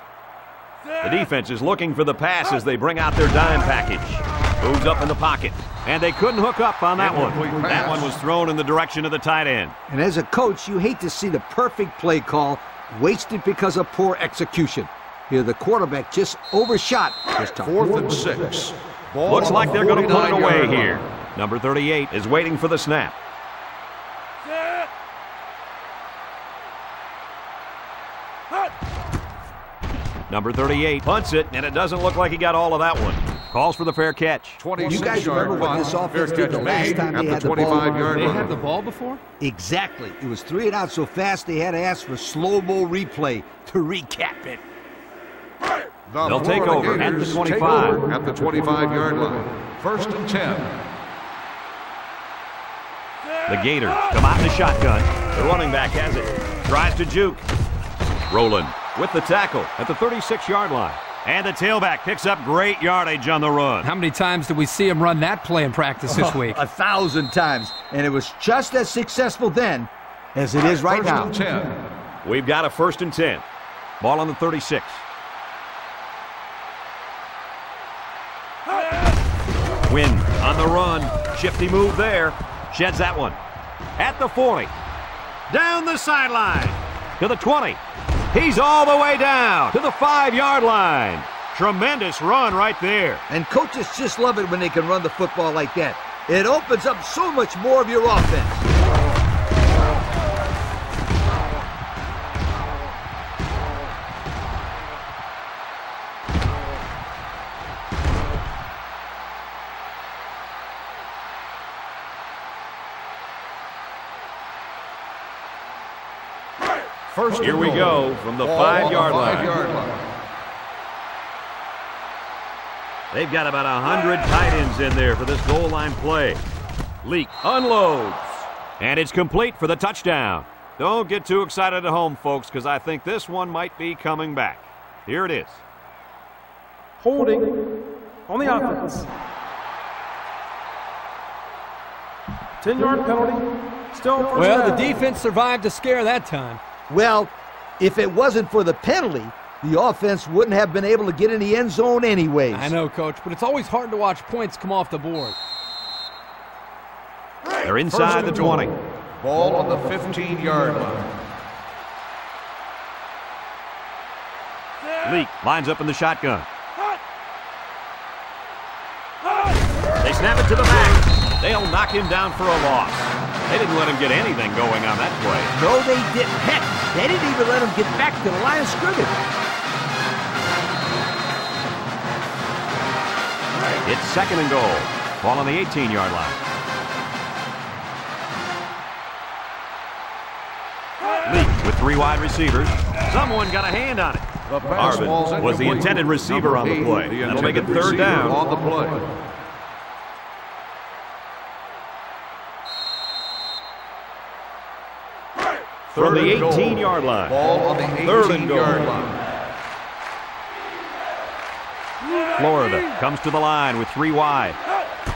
The defense is looking for the pass as they bring out their dime package. Moves up in the pocket. And they couldn't hook up on that one. That one was thrown in the direction of the tight end. And as a coach, you hate to see the perfect play call wasted because of poor execution. Here, the quarterback just overshot this time. Fourth and six. Ball Looks like they're going to put it away here. Number 38 is waiting for the snap. Number 38 punts it, and it doesn't look like he got all of that one. Calls for the fair catch. You guys remember what this offense did the last time they had the ball? 25-yard They line. had the ball before? Exactly. It was three and out so fast they had to ask for slow-mo replay to recap it. The They'll take Florida over at the 25. At the 25-yard line. First and 10. The Gators come out in the shotgun. The running back has it. Tries to juke. Roland with the tackle at the 36-yard line. And the tailback picks up great yardage on the run. How many times did we see him run that play in practice this oh, week? A thousand times. And it was just as successful then as it is right First now. and 10. We've got a first and 10. Ball on the 36. Wynn on the run. Shifty move there. Sheds that one. At the 40. Down the sideline. To the 20. He's all the way down to the five-yard line. Tremendous run right there. And coaches just love it when they can run the football like that. It opens up so much more of your offense. First Here we goal. go oh. from the oh, Ball five-yard line. five-yard line. They've got about 100 tight ends in there for this goal line play. Leak unloads. And it's complete for the touchdown. Don't get too excited at home, folks, because I think this one might be coming back. Here it is. Holding on the offense. 10 yard penalty. Still first Well, the defense survived a scare that time. Well, if it wasn't for the penalty, the offense wouldn't have been able to get in the end zone anyways. I know, Coach, but it's always hard to watch points come off the board. They're inside the 20. Ball on the 15-yard line. Leak lines up in the shotgun. They snap it to the back. They'll knock him down for a loss. They didn't let him get anything going on that play. No, they didn't. Heck, they didn't even let him get back to the line of scrimmage. It's second and goal. Ball on the 18-yard line. Leak with three wide receivers. Someone got a hand on it. Arvin was the intended receiver on the play. That'll make it third down. On the play. From the Third goal. 18-yard line. Ball on the Third and goal. 18-yard line. Florida comes to the line with three wide.